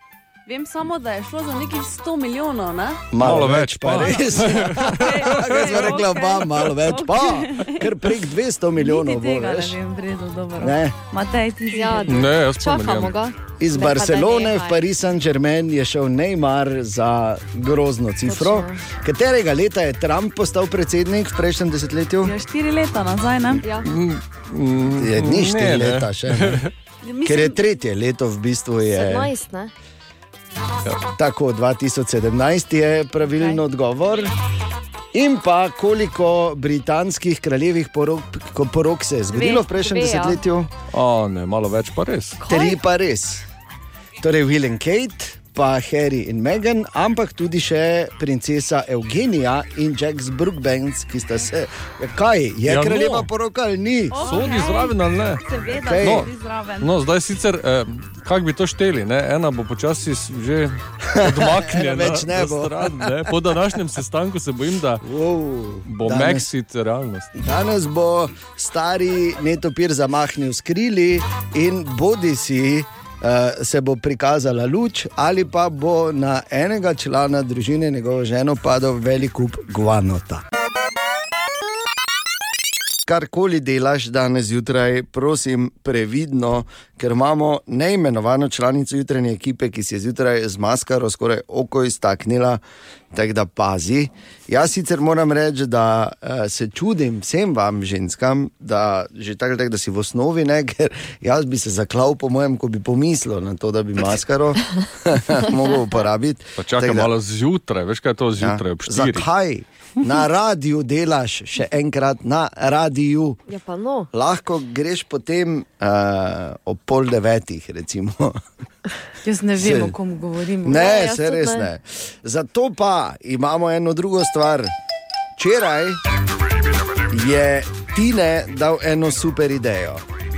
Vem samo, da je šlo za nekih 100 milijonov, ne? Malo več pa pa. res. Kaj smo rekli, oba, malo več pa, ker prek 200 milijonov Niti No, bo tega ne več. vem, vredno dobro. Ne. Matej, ti si. ja Ne, jaz pa ne čakamo vem. ga. Iz Ne, pa da Barcelone v nehaj. Paris Saint-Germain je šel Neymar za grozno cifro. Točno. Katerega leta je Trump postal predsednik v prejšnjem desetletju? Ja, štiri leta nazaj, ne? Ja. Je ni Ne, štiri ne. leta še. Ne? Mislim, Ker je tretje leto v bistvu je 17, ne? tako, 2017 je pravilen Kaj? odgovor. In pa koliko britanskih kraljevih porok, ko- porok se je zgodilo Dve, v prejšnjem dve, ja. desetletju? A ne, malo več pa res. Tri pa res. Torej, Will in Kate, pa Harry in Meghan, ampak tudi še princesa Eugenija in Jack Brookbanks, ki sta se. Kaj je Ja, ja, no. kraljeva no. poroka ali ni? Ok, Sodi zraven ali ne? Seveda, Okej. no. zraven. No, zdaj sicer, eh, kako bi to šteli, ne? ena bo počasi s- že odmaknjena. Ena več ne na bo. Stran, ne? Po današnjem sestanku se bojim, da Wow, bo danes, Mexit realnost. danes bo stari netopir zamahnil s krili in bodi si. Uh, se bo prikazala luč, ali pa bo na enega člana družine, njegovo ženo, padel velik kup guanota. Karkoli delaš danes zjutraj, prosim, previdno, ker imamo neimenovano članico jutranje ekipe, ki si je zjutraj z maskaro skoraj oko iztaknila, tako da pazi. Jaz sicer moram reči, da eh, se čudim vsem vam, ženskam, da že tako ali tako, da si v osnovi ne, ker jaz bi se zaklal, po mojem, ko bi pomislil na to, da bi maskaro mogel uporabiti. Pa čakaj Tako da- Ja. malo zjutraj, veš kaj je to zjutraj, ob 4. Zakaj na radiju delaš, še enkrat na radiju? Ja, pa no. Lahko greš potem uh, ob pol devetih, recimo. Jaz ne vem, Se- o kom govorim. ne, jaz se tudi res Ja, ne. ne. Zato pa imamo eno drugo stvar. Včeraj je Tine dal eno super idejo.